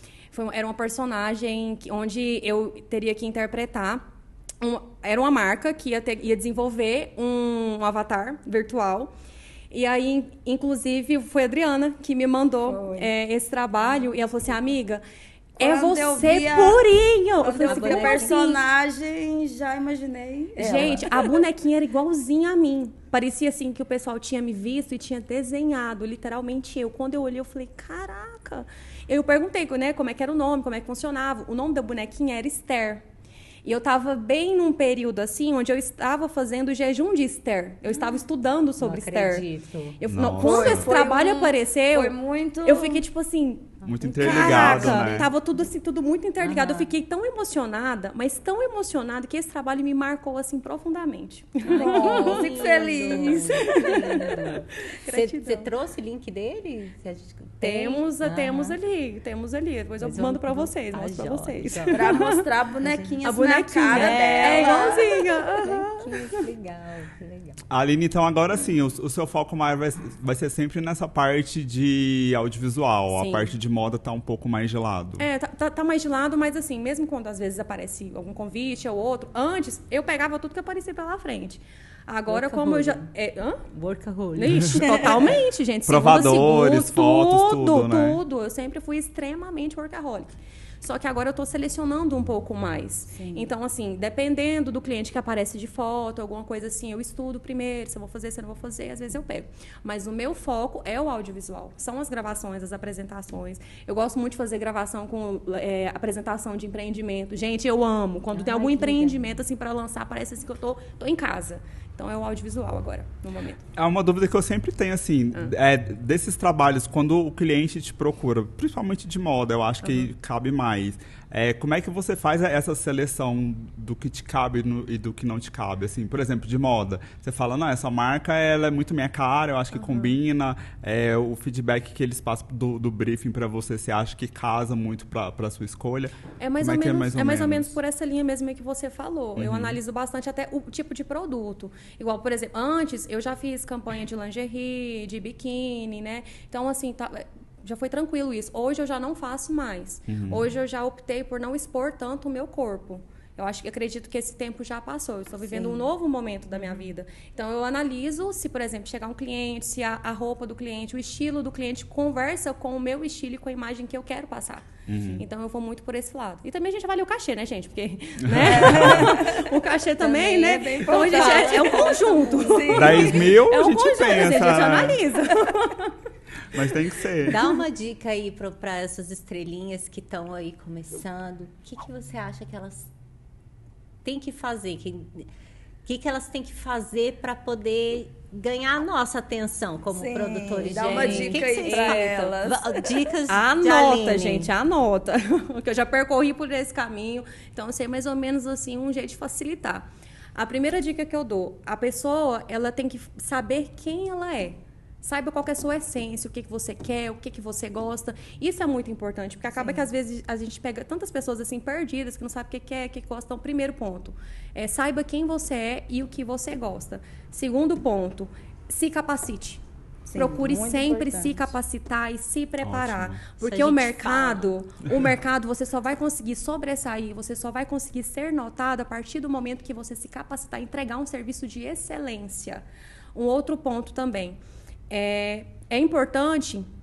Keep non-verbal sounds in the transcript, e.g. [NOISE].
Foi, era uma personagem que- onde eu teria que interpretar. um- era uma marca que ia, ter- ia desenvolver um, um avatar virtual. E aí, inclusive, foi a Adriana que me mandou eh, esse trabalho. E ela falou assim, amiga, é você vi a- purinho. Eu falei assim, personagem, já imaginei. ela. Gente, a bonequinha era igualzinha a mim. Parecia assim que o pessoal tinha me visto e tinha desenhado, literalmente eu. Quando eu olhei, eu falei, caraca. Eu perguntei, né, como é que era o nome, como é que funcionava. O nome da bonequinha era Esther. E eu estava bem num período assim, onde eu estava fazendo o jejum de Esther. Eu estava estudando sobre Não Esther. acredito. Eu, não, quando Foi- esse foi trabalho um- apareceu, foi muito- eu fiquei tipo assim, muito interligado, Caraca, né? tava tudo assim, tudo muito interligado. Eu Aham. fiquei tão emocionada, mas tão emocionada que esse trabalho me marcou assim profundamente. [LAUGHS] Oh, fico feliz. Você [LAUGHS] trouxe o link dele? Temos, Aham. temos ali, temos ali. Depois eu Mas mando pra vou- vocês, Ah, mostro pra joia, vocês. Pra [LAUGHS] mostrar a bonequinha A assim na bonequinha. cara É, dela. igualzinha. aham. Que, que legal, que legal. Aline, então agora sim, o, o seu foco maior vai, vai ser sempre nessa parte de audiovisual. Sim. A parte de moda tá um pouco mais de lado. É, tá, tá- tá mais de lado, mas assim, mesmo quando às vezes aparece algum convite ou outro, antes eu pegava tudo que aparecia pela frente. Agora, como eu já. É, hã? Workaholic. Ixi, [LAUGHS] totalmente, gente. Segunda, Provadores, segunda, fotos, tudo, tudo, né? tudo. Eu sempre fui extremamente workaholic. Só que agora eu tô selecionando um pouco mais. Então, assim, dependendo do cliente que aparece de foto, alguma coisa assim, eu estudo primeiro, se eu vou fazer, se eu não vou fazer, às vezes eu pego. Mas o meu foco é o audiovisual. São as gravações, as apresentações. Eu gosto muito de fazer gravação com é, apresentação de empreendimento. Gente, eu amo. Quando tem algum legal. empreendimento, assim, para lançar, parece assim que eu tô, tô em casa. Então é o audiovisual agora, no momento. É uma dúvida que eu sempre tenho, assim, Ah. é, desses trabalhos, quando o cliente te procura, principalmente de moda, eu acho que cabe mais. É, como é que você faz essa seleção do que te cabe no- e do que não te cabe? Assim, por exemplo, de moda. Você fala, não, essa marca ela é muito minha cara, eu acho que combina. É, o feedback que eles passam do, do briefing para você, você acha que casa muito para sua escolha? É mais, ou é é menos, mais ou é mais ou menos? menos por essa linha mesmo que você falou. Uhum. Eu analiso bastante até o tipo de produto. Igual, por exemplo, antes eu já fiz campanha de lingerie, de biquíni, né? Então, assim, tá- já foi tranquilo isso. Hoje eu já não faço mais. Uhum. Hoje eu já optei por não expor tanto o meu corpo. Eu acho que acredito que esse tempo já passou. Eu estou vivendo um novo momento da minha vida. Então eu analiso se, por exemplo, chegar um cliente, se a, a roupa do cliente, o estilo do cliente conversa com o meu estilo e com a imagem que eu quero passar. Então eu vou muito por esse lado. E também a gente avalia o cachê, né, gente? Porque [LAUGHS] né? [LAUGHS] o cachê também, Também né? é bem então a gente é, é um conjunto. 10 mil, É a um gente conjunto, pensa. a gente né? analisa. [LAUGHS] Mas tem que ser. Dá uma dica aí para essas estrelinhas que estão aí começando. O que, que você acha que elas têm que fazer? Que, o que, que elas têm que fazer para poder ganhar a nossa atenção como Sim, produtores dá de uma dica que que aí falam? elas. Dicas de Anota, gente, anota. [LAUGHS] que eu já percorri por esse caminho. Então, eu sei mais ou menos assim um jeito de facilitar. A primeira dica que eu dou, a pessoa ela tem que saber quem ela é. Saiba qual que é a sua essência, o que, que você quer, o que, que você gosta. Isso é muito importante, porque acaba que às vezes a gente pega tantas pessoas assim perdidas que não sabem o que quer, o que gosta. Então, primeiro ponto, é, saiba quem você é e o que você gosta. Segundo ponto, se capacite. Sim, Procure sempre se importante. capacitar e se preparar. Ótimo. Porque o mercado, o mercado, você só vai conseguir sobressair, você só vai conseguir ser notado a partir do momento que você se capacitar e entregar um serviço de excelência. Um outro ponto também. É, é importante